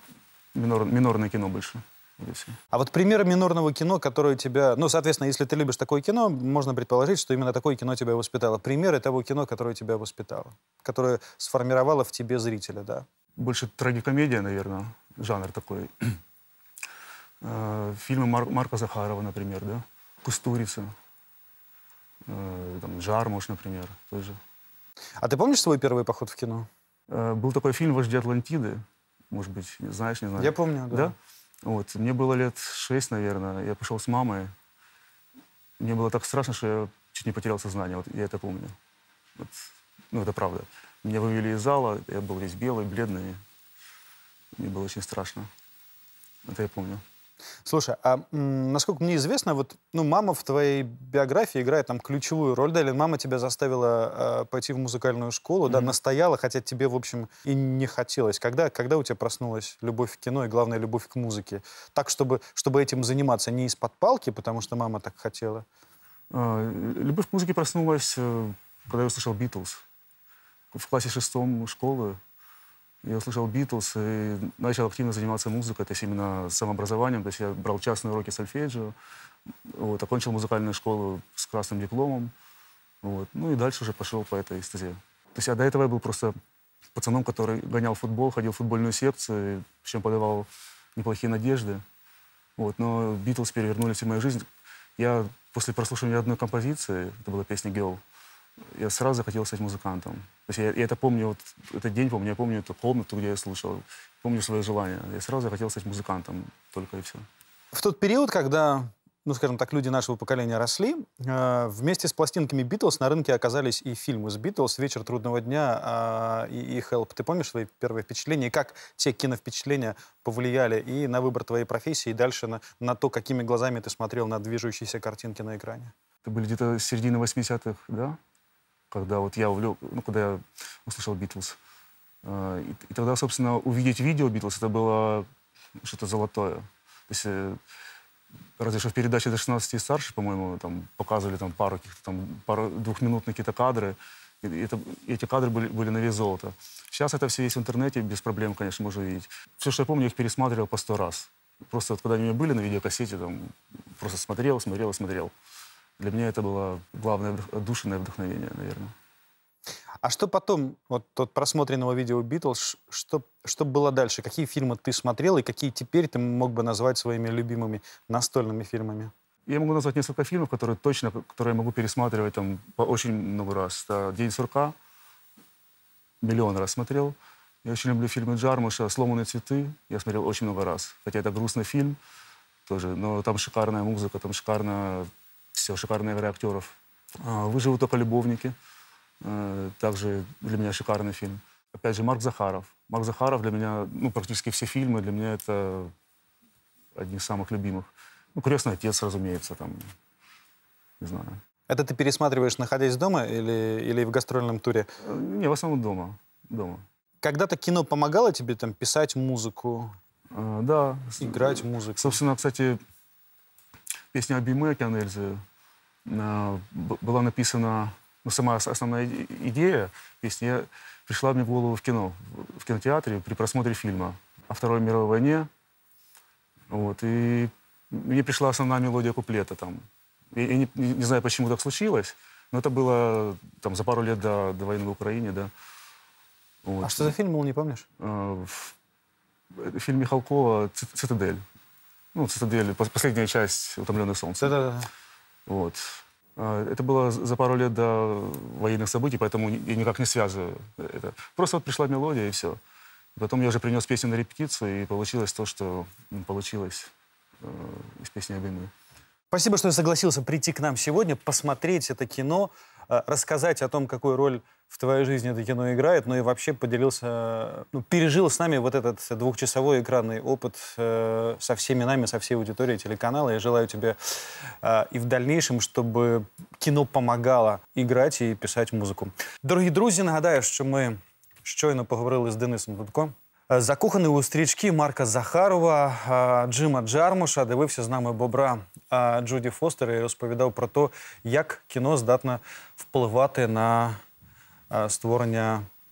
минор- минорное кино больше. А вот примеры минорного кино, которое тебя... Ну, соответственно, если ты любишь такое кино, можно предположить, что именно такое кино тебя воспитало. Примеры того кино, которое тебя воспитало, которое сформировало в тебе зрителя, да? Больше трагикомедия, наверное, жанр такой. Э, Фильмы Мар- Марка Захарова, например, да? Кустурица. Э, Там, Жармуш, например, тоже. А ты помнишь свой первый поход в кино? Э, Был такой фильм «Вожди Атлантиды». Может быть, знаешь, не знаю. Я помню, да. Да? Вот. Мне было лет шесть, наверное. Я пошел с мамой. Мне было так страшно, что я чуть не потерял сознание. Вот я это помню. Вот. Ну, это правда. Меня вывели из зала, я был весь белый, бледный. Мне было очень страшно. Это я помню. Слушай, а насколько мне известно, вот, ну, мама в твоей биографии играет там ключевую роль, да, или мама тебя заставила э, пойти в музыкальную школу, да, Мгм. настояла, хотя тебе, в общем, и не хотелось. Когда, когда у тебя проснулась любовь к кино и, главное, любовь к музыке? Так, чтобы, чтобы этим заниматься не из-под палки, потому что мама так хотела. А, Любовь к музыке проснулась, э, когда я услышал «Битлз». В классе шестом школы я услышал «Битлз» и начал активно заниматься музыкой, то есть именно самообразованием. То есть я брал частные уроки сольфеджио, вот, окончил музыкальную школу с красным дипломом. Вот, ну и дальше уже пошел по этой стезе. То есть а до этого я был просто пацаном, который гонял футбол, ходил в футбольную секцию, причем подавал неплохие надежды. Вот, но «Битлз» перевернули всю мою жизнь. Я после прослушивания одной композиции, это была песня «Girl», я сразу захотел стать музыкантом. То есть я, я это помню, вот этот день помню, я помню эту комнату, где я слушал, помню свое желание. Я сразу захотел стать музыкантом, только и все. В тот период, когда, ну, скажем так, люди нашего поколения росли, э, вместе с пластинками Битлз на рынке оказались и фильмы с Битлз «Вечер трудного дня» а, и, и «Help». Ты помнишь свои первые впечатления? И как те киновпечатления повлияли и на выбор твоей профессии, и дальше на, на то, какими глазами ты смотрел на движущиеся картинки на экране? Это были где-то середины 80-х, да? Когда вот я увлек, ну, когда я услышал «Битлз». Э, И, тогда, собственно, увидеть видео «Битлз» это было что-то золотое. То есть, э, разве что в передаче до 16 и старше, по-моему, там показывали там пару каких-то там пару двухминутные какие-то кадры. И это, эти кадры были, были на вес золота. Сейчас это все есть в интернете, без проблем, конечно, можно увидеть. Все, что я помню, я их пересматривал по сто раз. Просто вот когда они у меня были на видеокассете, там, просто смотрел, смотрел, смотрел. Для меня это было главное отдушинное вдохновение, наверное. А что потом, вот от просмотренного видео Битлз, что, что было дальше? Какие фильмы ты смотрел и какие теперь ты мог бы назвать своими любимыми настольными фильмами? Я могу назвать несколько фильмов, которые точно, которые я могу пересматривать там по очень много раз. Это «День сурка», миллион раз смотрел. Я очень люблю фильмы Джармуша «Сломанные цветы». Я смотрел очень много раз. Хотя это грустный фильм тоже, но там шикарная музыка, там шикарно все, шикарная игра актеров. А, «Выживут только любовники». Э, Также для меня шикарный фильм. Опять же, Марк Захаров. Марк Захаров для меня, ну, практически все фильмы для меня это одни из самых любимых. Ну, «Крестный отец», разумеется, там, не знаю. Это ты пересматриваешь, находясь дома или, или в гастрольном туре? Э, Не, в основном дома. Дома. Когда-то кино помогало тебе там писать музыку, А, Да. играть музыку? Собственно, кстати, песня а, б- была написана, ну, сама ос- основная идея песни пришла мне в голову в кино, в кинотеатре при просмотре фильма о Второй мировой войне. Вот, и мне пришла основная мелодия куплета там. Я, я не, не- знаю, почему так случилось, но это было там за пару лет до, до войны в Украине, да. Вот. А что за фильм был, не помнишь? Э, в- это фильм Михалкова «Ци- «Цитадель». Ну, «Цитадель», пос- последняя часть «Утомленных солнцем». Да-да-да. Вот. А, Это было за пару лет до военных событий, поэтому я никак не связываю это. Просто вот пришла мелодия, и все. Потом я уже принес песню на репетицию, и получилось то, что получилось э, из песни «Обоймы». Спасибо, что согласился прийти к нам сегодня, посмотреть это кино, э, рассказать о том, какую роль в твоей жизни это кино играет, но и вообще поделился, э, ну, пережил с нами вот этот двухчасовой экранный опыт э, со всеми нами, со всей аудиторией телеканала. Я желаю тебе э, и в дальнейшем, чтобы кино помогало играть и писать музыку. Дорогі друзі, нагадаю, що ми щойно поговорили с Денисом Дудко. Е, Закоханий у стрічки Марка Захарова, е, Джима Джармуша, дивився з нами бобра е, Джуді Фостер і розповідав про те, як кіно здатне впливати на створення